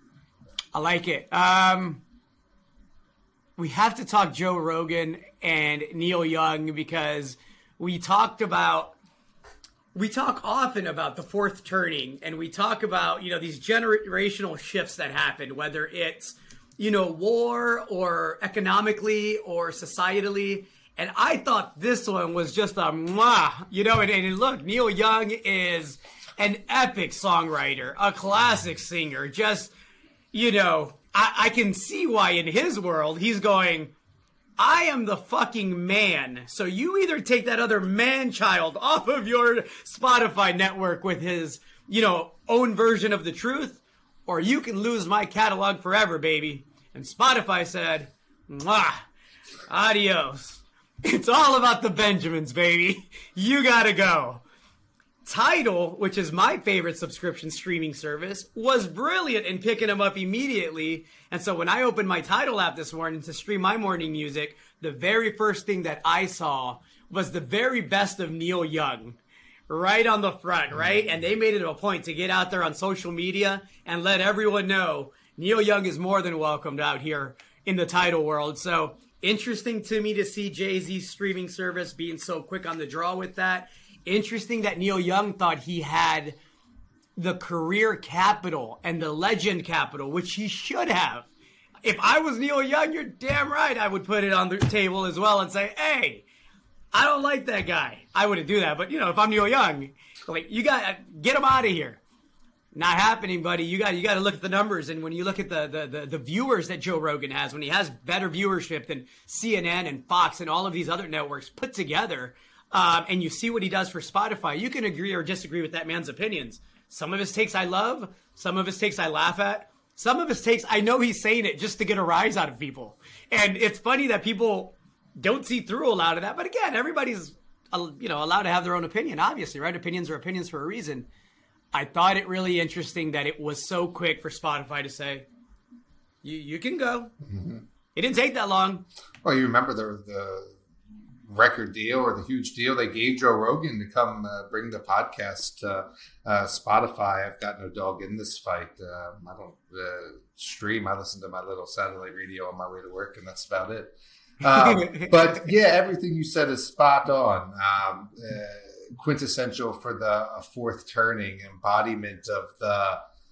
I like it. Um, we have to talk Joe Rogan and Neil Young because we talked about we talk often about the fourth turning and we talk about you know these generational shifts that happen whether it's you know war or economically or societally. And i thought this one was just a mwah, you know and, and look neil young is an epic songwriter a classic singer just you know I, I can see why in his world he's going I am the fucking man. So you either take that other man child off of your Spotify network with his, you know, own version of the truth, or you can lose my catalog forever, baby. And Spotify said, Mwah, adios. It's all about the Benjamins, baby. You gotta go. Tidal, which is my favorite subscription streaming service, was brilliant in picking them up immediately. And so when I opened my Tidal app this morning to stream my morning music, the very first thing that I saw was the very best of Neil Young right on the front, right? And they made it a point to get out there on social media and let everyone know Neil Young is more than welcomed out here in the Tidal world. So interesting to me to see Jay Z's streaming service being so quick on the draw with that interesting that Neil Young thought he had the career capital and the legend capital, which he should have. If I was Neil Young, you're damn right I would put it on the table as well and say, hey, I don't like that guy. I wouldn't do that, but you know, if I'm Neil Young, like you got get him out of here. not happening, buddy. You got you got to look at the numbers, and when you look at the, the the the viewers that Joe Rogan has, when he has better viewership than CNN and Fox and all of these other networks put together, um, and you see what he does for Spotify, you can agree or disagree with that man's opinions. Some of his takes I love, some of his takes I laugh at, some of his takes I know he's saying it just to get a rise out of people, and it's funny that people don't see through a lot of that. But again, everybody's uh, you know allowed to have their own opinion, obviously, right? Opinions are opinions for a reason. I thought it really interesting that it was so quick for Spotify to say, "You you can go." Mm-hmm. It didn't take that long. Well, you remember the the record deal or the huge deal they gave Joe Rogan to come uh, bring the podcast to uh, Spotify. I've got no dog in this fight. Um, I don't uh, stream. I listen to my little satellite radio on my way to work, and that's about it. Um, but yeah, everything you said is spot on. Um, uh, quintessential for the fourth turning embodiment of the